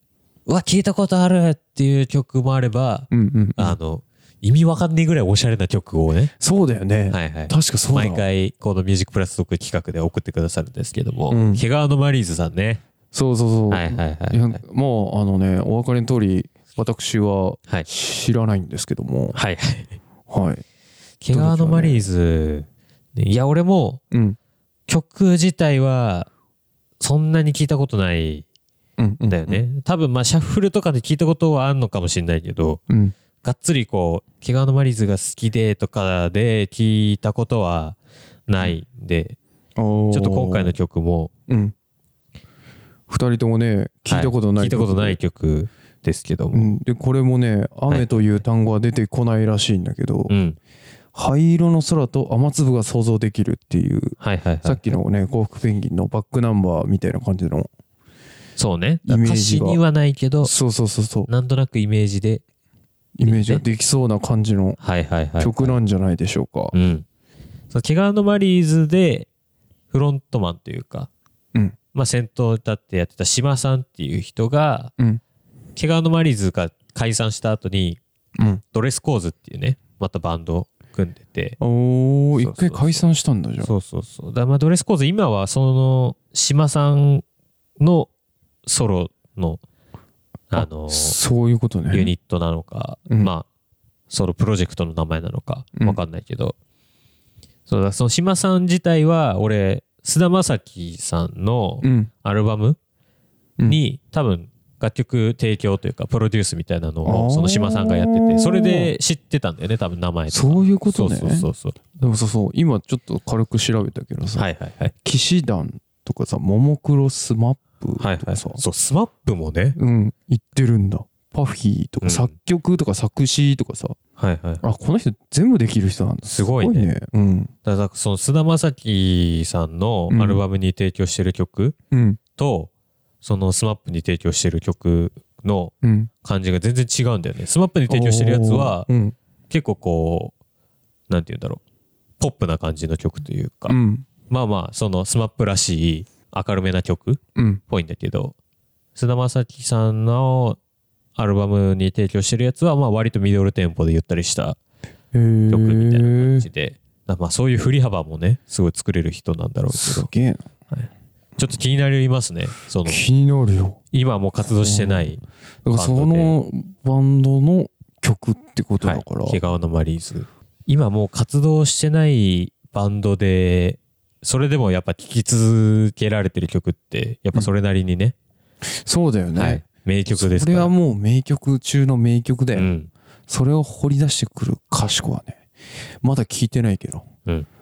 うわ、聞いたことあるっていう曲もあれば、うん、うん。あの、意味わかんねえぐらいおしゃれな曲をね、そうだよね。はいはい。確かそうだわ毎回、このミュージックプラストーク企画で送ってくださるんですけども、うん毛皮のマリーズさんね。そうそうそう。はいはいはいいやはい。もうあのねお分かりの通り私ははい。知らないんですけどもはいはい。はい毛皮のマリーズ、いや、俺もうん曲自体は、そんなに聞いたことないうんんだよね。多分、まあ、シャッフルとかで聞いたことはあんのかもしれないけど、うんがっつりこう、毛皮のマリーズが好きでとかで聞いたことはないんで、ちょちょっと今回の曲も、うん2人ともね聞いたことない、聞いたことない曲ですけどうも、ん、でこれもね「い雨」という単語は出てこないらしいんだけど、うん、灰色の空と雨粒が想像できるっていうはいはいはいさっきのね幸福ペンギンのバックナンバーみたいな感じのそうねイメージが歌詞にはないけどそうそうそうそうなんとなくイメージでイメージができそうな感じのはいはいはい曲なんじゃないでしょうか、うんその毛皮のマリーズでフロントマンというか、うんまあ、先頭立ってやってた島さんっていう人がうん毛皮のマリーズが解散した後にうんドレスコーズっていうねまたバンドを組んでておそおう一そうそう回解散したんだじゃんそうそうそうだからまあドレスコーズ今はその島さんのソロのあのそういうことねユニットなのか、うんまあソロプロジェクトの名前なのかうんわかんないけど、そうだその島さん自体は俺菅田将暉さんのうんアルバムうんに、多分楽曲提供というかプロデュースみたいなのあをーその島さんがやっててそれで知ってたんだよね多分名前とかそういうことねそうそうそうそでもそうそう今ちょっと軽く調べたけどうさ、はいはいはい騎士団とかさももクロスマップとはいはかいさ、そうスマップもねうん行ってるんだパフィーとうかん作曲とか作詞とかさ、はいはい。だかあこの人全部できる人なんだすごいねうんらなんかその菅田将暉さんのアルバムに提供してる曲うんと、その SMAP に提供してる曲のうん感じが全然違うんだよね。SMAP に提供してるやつはおーうん結構こう、なんて言うんだろう。ポップな感じの曲というか、うんまあまあ、その SMAP らしい明るめな曲うんぽいんだけど菅田将暉さんのアルバムに提供してるやつはまあ割とミドルテンポでゆったりしたへー曲みたいな感じで、だまあそういう振り幅もねすごい作れる人なんだろうけすどげえなちょっと気になりますねその気になるよ今もう活動してない、だからそのバンドの曲ってことはだいから、、毛皮のマリーズ今もう活動してないバンドでそれでもやっぱ聴き続けられてる曲ってやっぱそれなりにね、そうだよね、はい、名曲ですそかれらはもう名曲中の名曲だよ、うんそれを掘り出してくる賢はねまだ聞いてないけど、うん